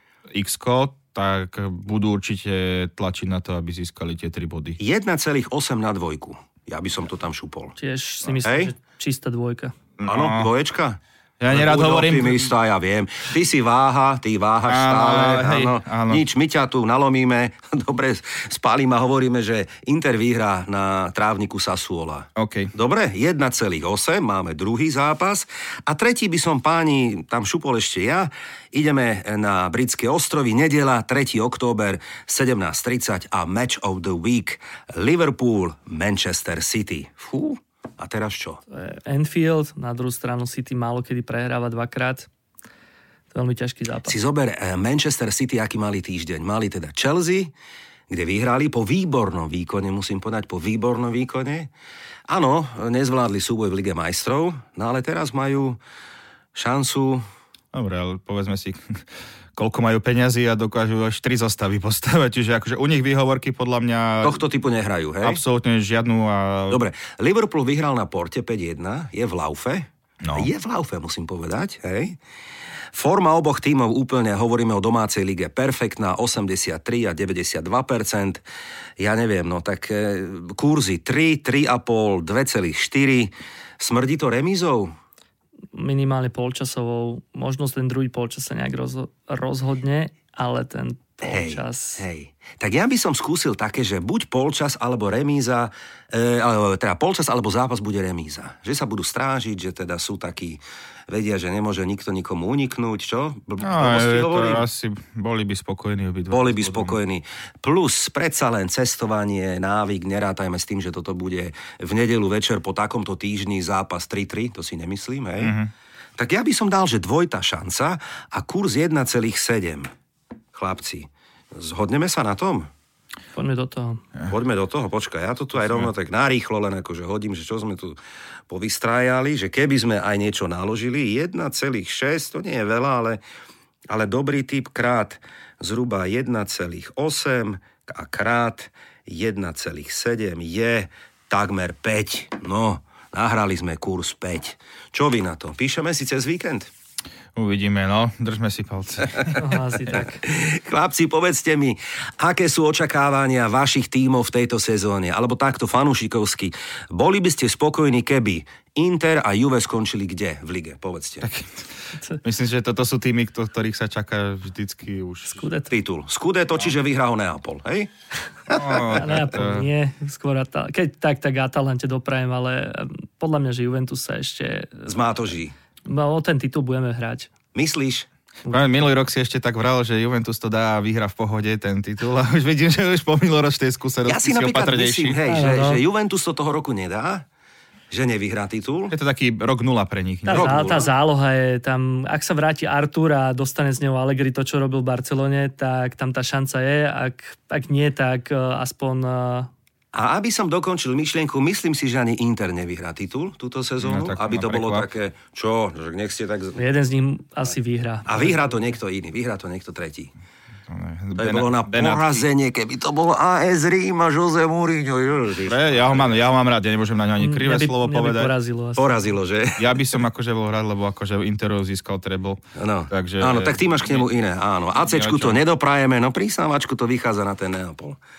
x tak budú určite tlačiť na to, aby získali tie tri body. 1,8 na dvojku. Ja by som to tam šupol. Tiež si myslím, Hej. že čistá dvojka. Áno, no. dvoječka? Ja nerad Buď hovorím- optimista, ja viem. Ty si váha, ty váhaš Áno, stále. hej, áno. áno. Nič, my ťa tu nalomíme. Dobre, spálime a hovoríme, že Inter vyhrá na trávniku Sassuola. OK. Dobre, 1,8, máme druhý zápas. A tretí by som páni, tam šupol ešte ja, ideme na Britské ostrovy, nedela, 3. október, 17.30 a Match of the Week, Liverpool, Manchester City. Fú, a teraz čo? To je Anfield, Eh, na druhú stranu City málo kedy prehráva dvakrát. To je veľmi ťažký zápas. Si zober eh, Manchester City, aký mali týždeň. Mali teda Chelsea, kde vyhrali po výbornom výkone, musím povedať, po výbornom výkone. Áno, nezvládli súboj v Lige majstrov, no ale teraz majú šancu Dobre, ale povedzme si, koľko majú peňazí a dokážu až tri zostavy postavať. Čiže akože u nich výhovorky podľa mňa Tohto typu nehrajú, hej? absolútne žiadnu a... Dobre, Liverpool vyhral na Porte 5-1, je v Laufe. No. Je v Laufe, musím povedať, hej? Forma oboch tímov úplne, hovoríme o domácej lige, perfektná, 83 a 92%. Ja neviem, no tak e, kurzy 3, 3,5, 2,4. Smrdí to remízou? Minimálne polčasovou, možno ten druhý polčas sa nejak rozho- rozhodne, ale ten Hej, polčas... hej. Tak ja by som skúsil také, že buď polčas alebo remíza, e, alebo teda polčas alebo zápas bude remíza. Že sa budú strážiť, že teda sú takí, vedia, že nemôže nikto nikomu uniknúť, čo? Bl- No, blbosti je, to hovorím? asi boli by spokojní obidva. Boli by spokojní. Plus predsa len cestovanie, návyk, nerátajme s tým, že toto bude v nedelu večer po takomto týždni zápas 3-3, to si nemyslím, hej? Mm-hmm. Tak ja by som dal, že dvojta šanca a kurz 1,7. Chlapci, zhodneme sa na tom? Poďme do toho. Poďme do toho, počkaj, ja to tu aj rovno tak narýchlo len akože hodím, že čo sme tu povystrájali, že keby sme aj niečo naložili, 1,6, to nie je veľa, ale, ale dobrý typ krát zhruba 1,8 a krát 1,7 je takmer 5. No, nahrali sme kurz 5. Čo vy na to? Píšeme si cez víkend? Uvidíme, no. Držme si palce. No, asi tak. Chlapci, povedzte mi, aké sú očakávania vašich tímov v tejto sezóne? Alebo takto fanušikovsky. Boli by ste spokojní, keby Inter a Juve skončili kde v lige? Povedzte. Tak. Myslím, že toto sú týmy, kto- ktorých sa čaká vždycky už. Kudet. Titul. Skudé to, čiže vyhrá ho Neapol, hej? No, Ale ja Eh. poviem, nie, skôr Atal- keď tak, tak Atalante doprajem, ale mm, podľa mňa, že Juventus sa ešte... Zmátoží. No, o ten titul budeme hrať. Myslíš? Práve minulý rok si ešte tak vral, že Juventus to dá a vyhra v pohode ten titul a už vidím, že už po minuloročnej skúsenosti Ja si si napríklad myslím, opatrnejší. hej, že, Áno. že Juventus to toho roku nedá, že nevyhrá titul. Je to taký rok no. nula pre nich. Ne? Tá, Rok zá, nula. tá záloha je tam, ak sa vráti Artur a dostane z neho Allegri to, čo robil v Barcelone, tak tam tá šanca je, ak, ak nie, tak eh, aspoň eh, A aby som dokončil myšlienku, myslím si, že ani Inter nevyhrá titul túto sezónu, No, tak aby ma to bolo prekvap. také, čo, no, že nech ste tak... jeden z nich asi vyhrá. A vyhrá to niekto iný, vyhrá to niekto tretí. To je No, Bena- bolo na Benat- porazenie, keby to bol AS Rím a Jose Mourinho. ježiš. Pre, ja, ho mám, ja ho mám rád, ja nemôžem na ňo ani krivé Mňa Mm, by- slovo mňa by povedať. Porazilo asi. Porazilo, že? Ja by som akože bol rád, lebo akože Interu získal treble. No. Takže, áno, tak ty máš k nemu iné, áno. ACčku to nedoprajeme, no prísávačku to vychádza na ten Neapol.